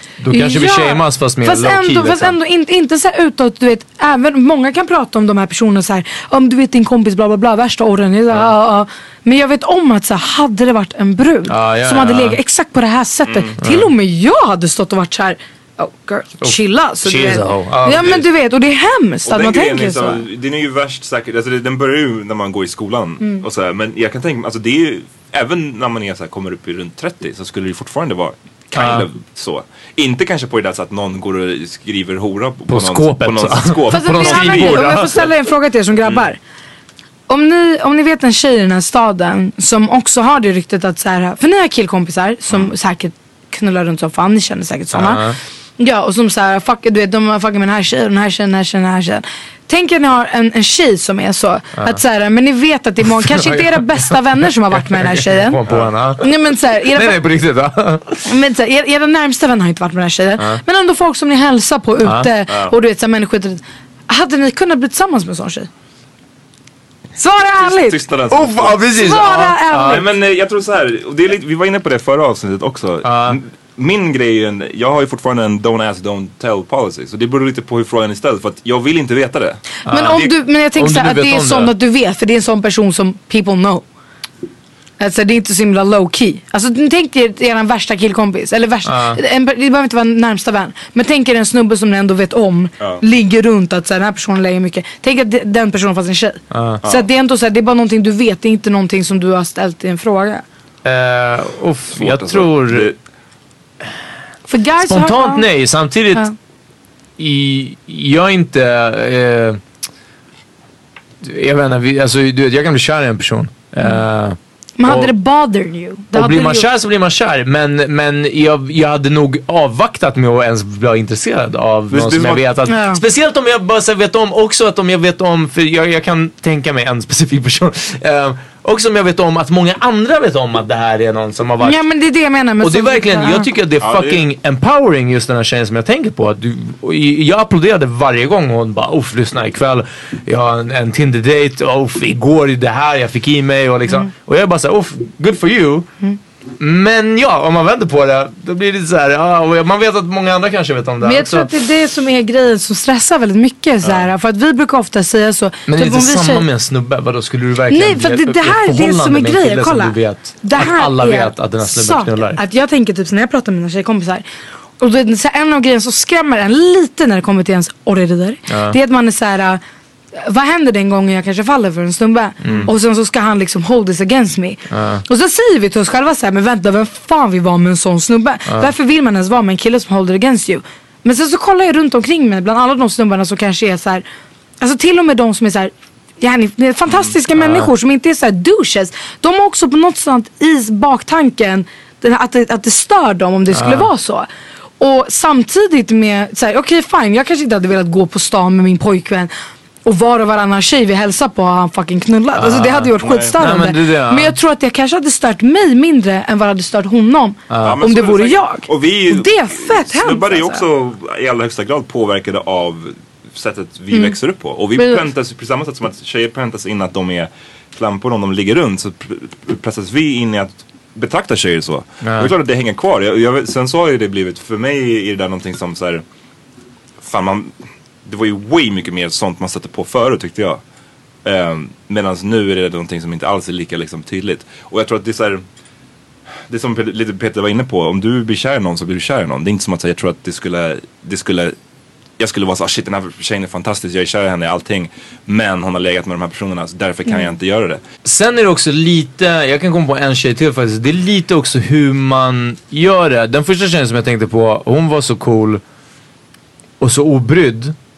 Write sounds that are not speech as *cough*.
då kanske vi shameas fast mer fast ändå, liksom. fast ändå inte, inte så här utåt, du vet, även, många kan prata om de här personerna så här, om du vet din kompis bla bla bla, värsta orren. Ja. Men jag vet om att så här, hade det varit en brud Ja, ja, som hade ja. legat exakt på det här sättet. Till och med jag hade stått och varit så här. Oh girl, chilla. Så du vet. Ja, men du vet och det är hemskt att den man tänker så. så. Den är ju värst säkert, alltså det- den börjar ju när man går i skolan. Mm. Och så här, men jag kan tänka mig, alltså det är ju, även när man är så här, kommer upp i runt 30 så skulle det fortfarande vara kind Ja. of så. Inte kanske på det där så att någon går och skriver hora på, På någons, skåpet. *laughs* På någons skåp. Fast på att någon skrivbord, om jag ja. får ställa en fråga till er som grabbar. Om ni, om ni vet en tjej i den här staden som också har det ryktet att så här, för ni har killkompisar som säkert knullar runt som fan, ni känner säkert sådana. Ja. Ja och som såhär, fuck, du vet de har fuckat med den här tjejen, den här tjejen, den här tjejen, den här tjejen. Tänk er ni har en, en tjej som är så. Att så här, men ni vet att det är många, kanske inte era bästa vänner som har varit med den här tjejen. Kom på henne. ja. Nej men såhär, era, Nej nej på riktigt. Men så här, er, era närmsta vänner har inte varit med den här tjejen. Men ändå folk som ni hälsar på ute och du vet såhär människor. Hade ni kunnat bli tillsammans med en sån tjej? Svara ärligt! Tystnaden. Oh, ja, precis. Svara Ja. Nej ärligt! men eh, jag tror så här, och det är lite, vi var inne på det förra avsnittet också. M- Min grej är en, jag har ju fortfarande en don't ask, don't tell policy. Så det beror lite på hur frågan är ställd för att jag vill inte veta det. Men, om Det- du, men jag tänker Om så du här, att det är om sånt att du vet för det är en sån person som people know. Alltså det är inte så himla low key. Alltså tänk er er värsta killkompis. Eller värsta, en, det behöver inte vara närmsta vän. Men tänk er en snubbe som ni ändå vet om. Ja. Ligger runt att så här, den här personen lägger mycket. Tänk att de- den personen fast en tjej. Så att det är ändå så här, det är bara någonting du vet. Det är inte någonting som du har ställt i en fråga. Uh, uff, jag alltså. tror... Har- Spontant nej. Samtidigt, Ja. i, jag är inte... Eh, jag vet inte, vi, alltså, du vet, jag kan bli kär i en person. Eh, Men hade och- det bothered you? Det och blir man kär så blir man kär. Men, men jag, jag hade nog avvaktat med att ens bli intresserad av Visst, någon som jag vet att... Ja. Speciellt om jag bara vet om, också att om jag vet om, för jag, jag kan tänka mig en specifik person. Uh, *laughs* också om jag vet om att många andra vet om att det här är någon som har varit... Ja men det är det jag menar. med Och det är verkligen, ja. jag tycker att det är Ja, det är- fucking empowering just den här tjejen som jag tänker på. Att du, och jag applåderade varje gång hon bara uff lyssna ikväll, jag har en, en Tinder-date, och uff igår det här jag fick i mig och liksom. Mm. Och jag bara såhär uff, good for you. Men ja, om man vänder på det, då blir det lite såhär, ja, man vet att många andra kanske vet om det Men här jag också. tror att det är det som är grejen som stressar väldigt mycket. Så här, För att vi brukar ofta säga så. Men det är typ inte samma säger- med en snubbe, vadå skulle du verkligen Nej för det, det här är det som är grejen. kille som Kolla. Du vet, det här att alla vet att den här snubben saken. knullar. Att jag tänker typ så när jag pratar med mina tjejkompisar. Och det så här, en av grejerna som skrämmer en lite när det kommer till ens orrerier. Det är att man är så här. Vad händer den gången jag kanske faller för en snubbe? Mm. Och sen så ska han liksom hold this against me. Och så säger vi till oss själva så här, men vänta vem fan vill vara med en sån snubbe? Varför vill man ens vara med en kille som hold it against you? Men sen så kollar jag runt omkring mig bland alla de snubbarna som kanske är så här. Alltså till och med de som är så här. Yani, fantastiska människor som inte är så här douches. De har också på något sånt i baktanken att, det, att det stör dem om det skulle vara så. Och samtidigt med, okej fine, jag kanske inte hade velat gå på stan med min pojkvän och var och varannan tjej vi hälsar på har han fucking knullat. Alltså det hade ju varit skitstörande. Men ja. men jag tror att det kanske hade stört mig mindre än vad det hade stört honom. Men om det vore jag. Och vi, Och det är fett hemskt. Snubbar är ju alltså. också i allra högsta grad påverkade av sättet vi Mm. växer upp på. Och vi Precis. präntas på samma sätt som att tjejer präntas in att de är klampor om de ligger runt så pr- pressas vi in i att betrakta tjejer så. Och det är klart att det hänger kvar. Jag, jag, sen så har ju det blivit, för mig är det där någonting som så här, fan man, det var ju way mycket mer sånt man satte på förut tyckte jag. Um, Medan nu är det någonting som inte alls är lika liksom, tydligt. Och jag tror att det är så här, det som lite Peter var inne på, om du blir kär i någon så blir du kär i någon. Det är inte som att säga, jag tror att det skulle, det skulle jag skulle vara så ah, shit den här tjejen är fantastisk, jag är kär i henne, allting. Men hon har legat med de här personerna så därför kan jag inte göra det. Sen är det också lite, jag kan komma på en tjej till faktiskt. Det är lite också hur man gör det. Den första tjejen som jag tänkte på, hon var så cool och så obrydd.